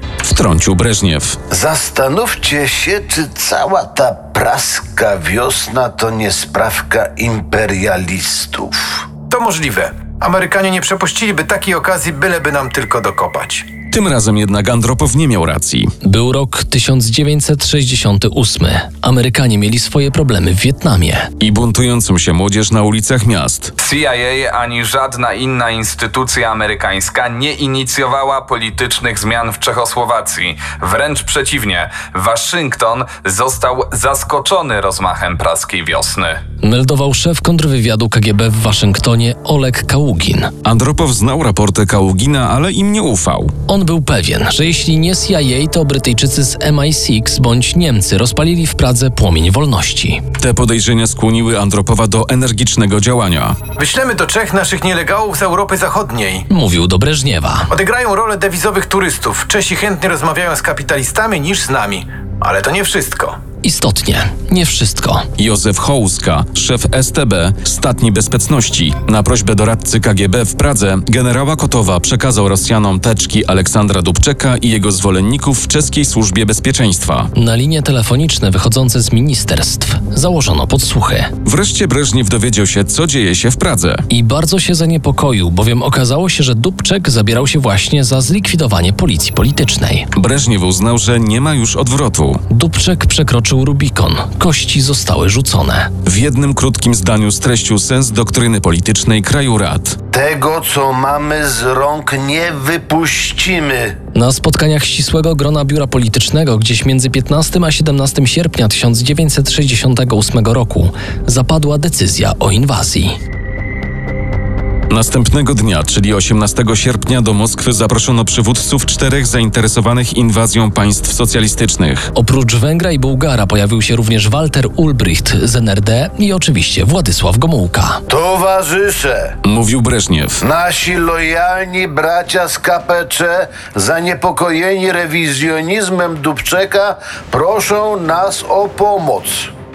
Wtrącił Breżniew. Zastanówcie się, czy cała ta praska wiosna to nie sprawka imperialistów. To możliwe. Amerykanie nie przepuściliby takiej okazji, byleby nam tylko dokopać. Tym razem jednak Andropow nie miał racji. Był rok 1968. Amerykanie mieli swoje problemy w Wietnamie. I buntującą się młodzież na ulicach miast. CIA ani żadna inna instytucja amerykańska nie inicjowała politycznych zmian w Czechosłowacji. Wręcz przeciwnie, Waszyngton został zaskoczony rozmachem praskiej wiosny. Meldował szef kontrwywiadu KGB w Waszyngtonie Oleg Kaługin. Andropow znał raporty Kaługina, ale im nie ufał. On był pewien, że jeśli nie CIA, to Brytyjczycy z MI6 bądź Niemcy rozpalili w Pradze płomień wolności. Te podejrzenia skłoniły Andropowa do energicznego działania. Wyślemy do Czech naszych nielegałów z Europy Zachodniej. Mówił do Breżniewa. Odegrają rolę dewizowych turystów. Czesi chętnie rozmawiają z kapitalistami niż z nami. Ale to nie wszystko. Istotnie, nie wszystko. Józef Hołuska, szef STB, statni bezpieczności, na prośbę doradcy KGB w Pradze, generała Kotowa przekazał Rosjanom teczki Aleksandra Dubczeka i jego zwolenników w czeskiej służbie bezpieczeństwa. Na linie telefoniczne wychodzące z ministerstw założono podsłuchy. Wreszcie Breżniew dowiedział się, co dzieje się w Pradze. I bardzo się zaniepokoił, bowiem okazało się, że Dubczek zabierał się właśnie za zlikwidowanie policji politycznej. Breżniew uznał, że nie ma już odwrotu. Dubczek przekroczył przekroczył Rubikon. Kości zostały rzucone. W jednym krótkim zdaniu streścił sens doktryny politycznej kraju rad. Tego, co mamy z rąk, nie wypuścimy. Na spotkaniach ścisłego grona biura politycznego gdzieś między 15 a 17 sierpnia 1968 roku zapadła decyzja o inwazji. Następnego dnia, czyli 18 sierpnia, do Moskwy zaproszono przywódców czterech zainteresowanych inwazją państw socjalistycznych. Oprócz Węgra i Bułgara pojawił się również Walter Ulbricht z NRD i oczywiście Władysław Gomułka. Towarzysze, Mówił Breżniew. nasi lojalni bracia z KPC, zaniepokojeni rewizjonizmem Dubczeka, proszą nas o pomoc.